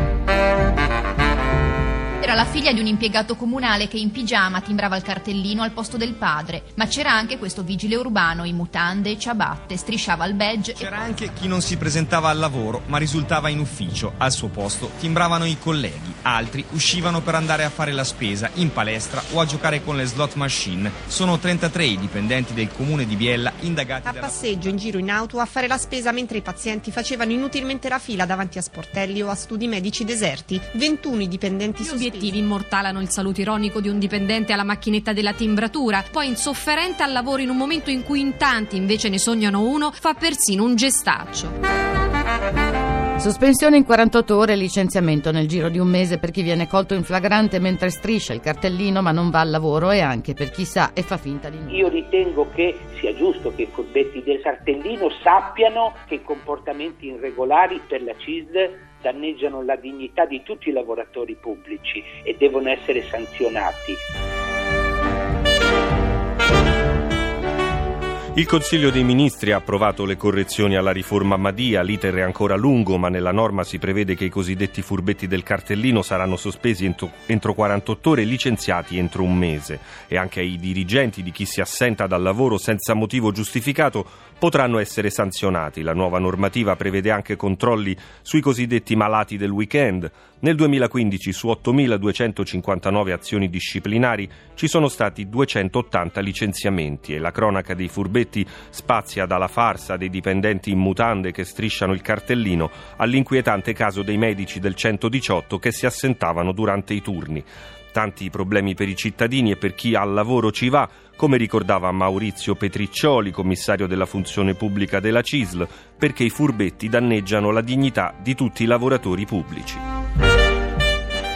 Era la figlia di un impiegato comunale che in pigiama timbrava il cartellino al posto del padre, ma c'era anche questo vigile urbano in mutande e ciabatte, strisciava il badge C'era anche chi non si presentava al lavoro ma risultava in ufficio. Al suo posto timbravano i colleghi, altri uscivano per andare a fare la spesa in palestra o a giocare con le slot machine. Sono 33 i dipendenti del comune di Biella indagati A dalla passeggio, in giro in auto, a fare la spesa mentre i pazienti facevano inutilmente la fila davanti a sportelli o a studi medici deserti. 21 i dipendenti Gli obiettivi immortalano il saluto ironico di un dipendente alla macchinetta della timbratura, poi insofferente al lavoro in un momento in cui in tanti invece ne sognano uno, fa persino un gestaccio. Sospensione in 48 ore e licenziamento nel giro di un mese per chi viene colto in flagrante mentre striscia il cartellino ma non va al lavoro e anche per chi sa e fa finta di niente. Io ritengo che sia giusto che i furbetti del cartellino sappiano che comportamenti irregolari per la CISL danneggiano la dignità di tutti i lavoratori pubblici e devono essere sanzionati. Il Consiglio dei Ministri ha approvato le correzioni alla riforma Madia, l'iter è ancora lungo ma nella norma si prevede che i cosiddetti furbetti del cartellino saranno sospesi entro, entro 48 ore e licenziati entro un mese e anche ai dirigenti di chi si assenta dal lavoro senza motivo giustificato potranno essere sanzionati. La nuova normativa prevede anche controlli sui cosiddetti malati del weekend. Nel 2015 su 8.259 azioni disciplinari ci sono stati 280 licenziamenti e la cronaca dei furbetti spazia dalla farsa dei dipendenti in mutande che strisciano il cartellino all'inquietante caso dei medici del 118 che si assentavano durante i turni. Tanti problemi per i cittadini e per chi al lavoro ci va, come ricordava Maurizio Petriccioli, commissario della funzione pubblica della CISL, perché i furbetti danneggiano la dignità di tutti i lavoratori pubblici.